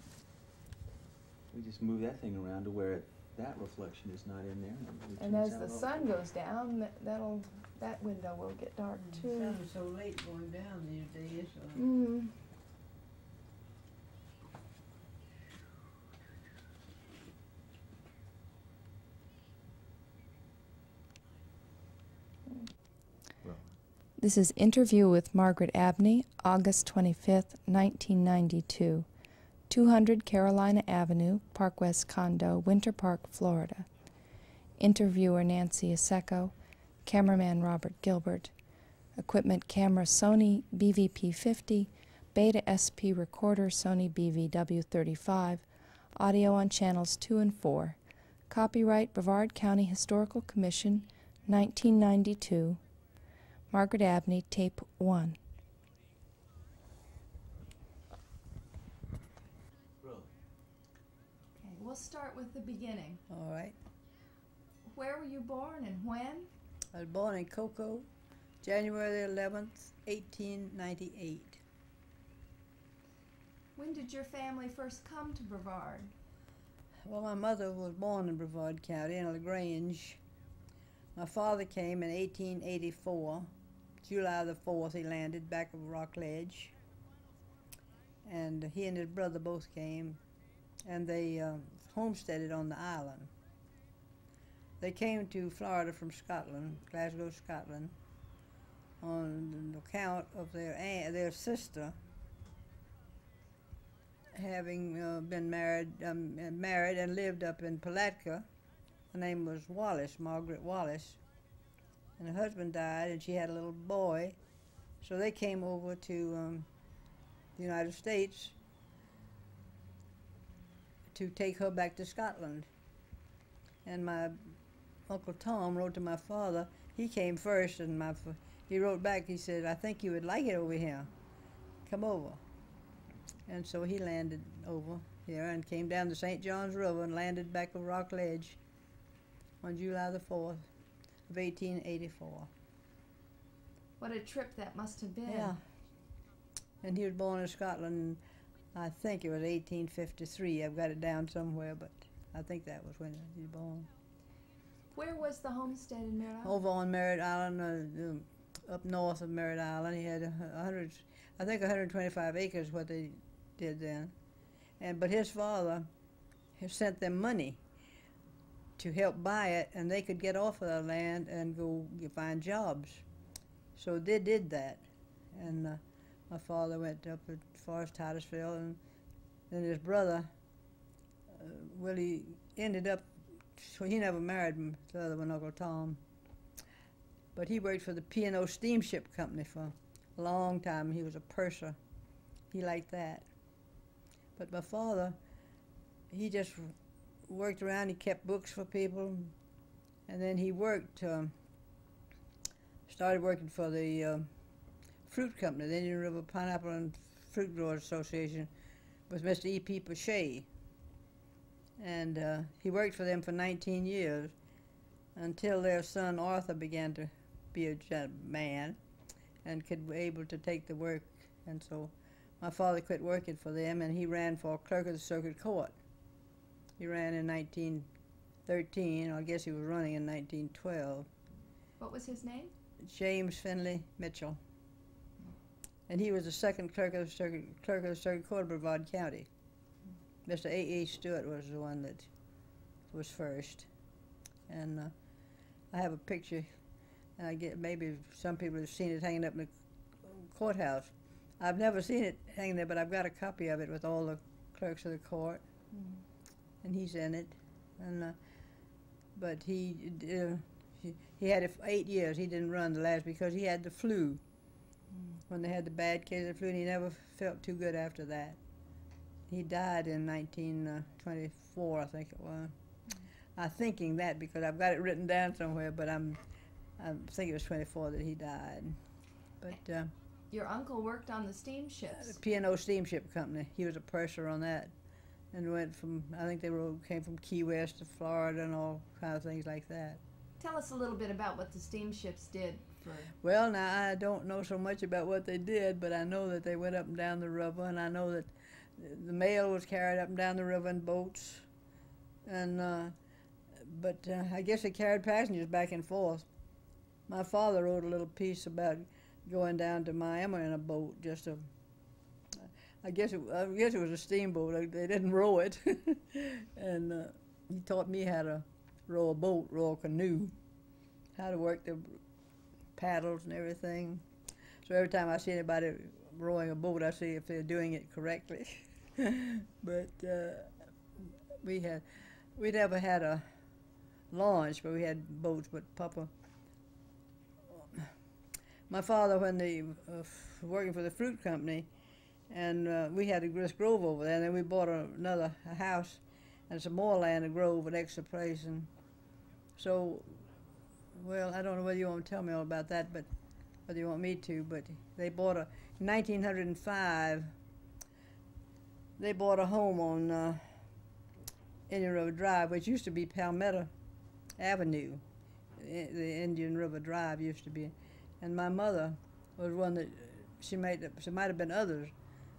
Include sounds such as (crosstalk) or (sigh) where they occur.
we just move that thing around to where it, that reflection is not in there. And, And as the over. sun goes down, that- that'll, that window will get dark The too. sun is so late going down these days, so. Mm. This is Interview with Margaret Abney, August 25th, 1992. 200 Carolina Avenue, Park West Condo, Winter Park, Florida. Interviewer Nancy Asseco, cameraman Robert Gilbert. Equipment camera Sony BVP 50, Beta SP recorder Sony BVW 35, audio on channels 2 and 4. Copyright Brevard County Historical Commission, 1992. Margaret Abney, tape 1. Okay, we'll start with the beginning. All right. Where were you born and when? I was born in Cocoa, January eleventh, eighteen ninety-eight. When did your family first come to Brevard? Well, my mother was born in Brevard County in LaGrange. My father came in 1884. July the 4th, he landed back of Rockledge. And he and his brother both came, and they uh, homesteaded on the island. They came to Florida from Scotland, Glasgow, Scotland, on account of their aunt, their sister having uh, been married, um, married and lived up in Palatka. Her name was Wallace, Margaret Wallace, and her husband died, and she had a little boy. So they came over to um, the United States to take her back to Scotland. And my Uncle Tom wrote to my father. He came first, and my he wrote back. He said, "I think you would like it over here. Come over." And so he landed over here and came down the St. Johns River and landed back of Rockledge on July the 4th of 1884. What a trip that must have been. Yeah. And he was born in Scotland, I think it was 1853. I've got it down somewhere, but I think that was when he was born. Where was the homestead in Merritt Island? Over on Merritt Island, uh, up north of Merritt Island, he had a a hundred, I think 125 acres, what they did then. And but his father had sent them money to help buy it, and they could get off of the land and go find jobs. So they did that, and uh, my father went up as far as Titusville, and then his brother, uh, Willie, ended up. So he never married the other one, Uncle Tom. But he worked for the P&O Steamship Company for a long time. He was a purser. He liked that. But my father, he just worked around. He kept books for people, and then he worked. Um, started working for the um fruit company, the Indian River Pineapple and Fruit Growers Association, with Mr. E. P. Porcher. And uh, he worked for them for 19 years until their son Arthur began to be a man and could be able to take the work. And so my father quit working for them and he ran for clerk of the circuit court. He ran in 1913. I guess he was running in 1912. What was his name? James Findlay Mitchell. And he was the second clerk of the circuit, clerk of the circuit court of Brevard County. Mr. A. A. Stewart was the one that was first. And uh, I have a picture, and I get maybe some people have seen it hanging up in the courthouse. I've never seen it hanging there, but I've got a copy of it with all the clerks of the court, and he's in it. And uh, but he uh, he, he had it for eight years. He didn't run the last because he had the flu. When they had the bad case of flu, and he never felt too good after that. He died in 1924, I think it was. I'm thinking that because I've got it written down somewhere, but I'm, I think it was 24 that he died. But uh, Your uncle worked on the steamships. the P&O Steamship Company, he was a purser on that, and went from I think they were, came from Key West to Florida and all kind of things like that. Tell us a little bit about what the steamships did for? Well, now I don't know so much about what they did, but I know that they went up and down the river, and I know that the mail was carried up and down the river in boats, and uh, but uh, I guess they carried passengers back and forth. My father wrote a little piece about going down to Miami in a boat, just a. I guess it, I guess it was a steamboat. uh, They didn't row it, (laughs) and uh, he taught me how to row a boat, row a canoe, how to work the paddles and everything. So every time I see anybody rowing a boat, I see if they're doing it correctly. (laughs) but uh, we had, we never had a launch, but we had boats. But Papa, my father, when they uh, working for the fruit company, and uh, we had a grove over there, and then we bought a, another a house and some more land, a grove, an extra place, and so well, I don't know whether you want to tell me all about that, but whether you want me to, but they bought a 1905. They bought a home on uh, Indian River Drive, which used to be Palmetto Avenue. The Indian River Drive used to be, and my mother was one that she made. She might have been others,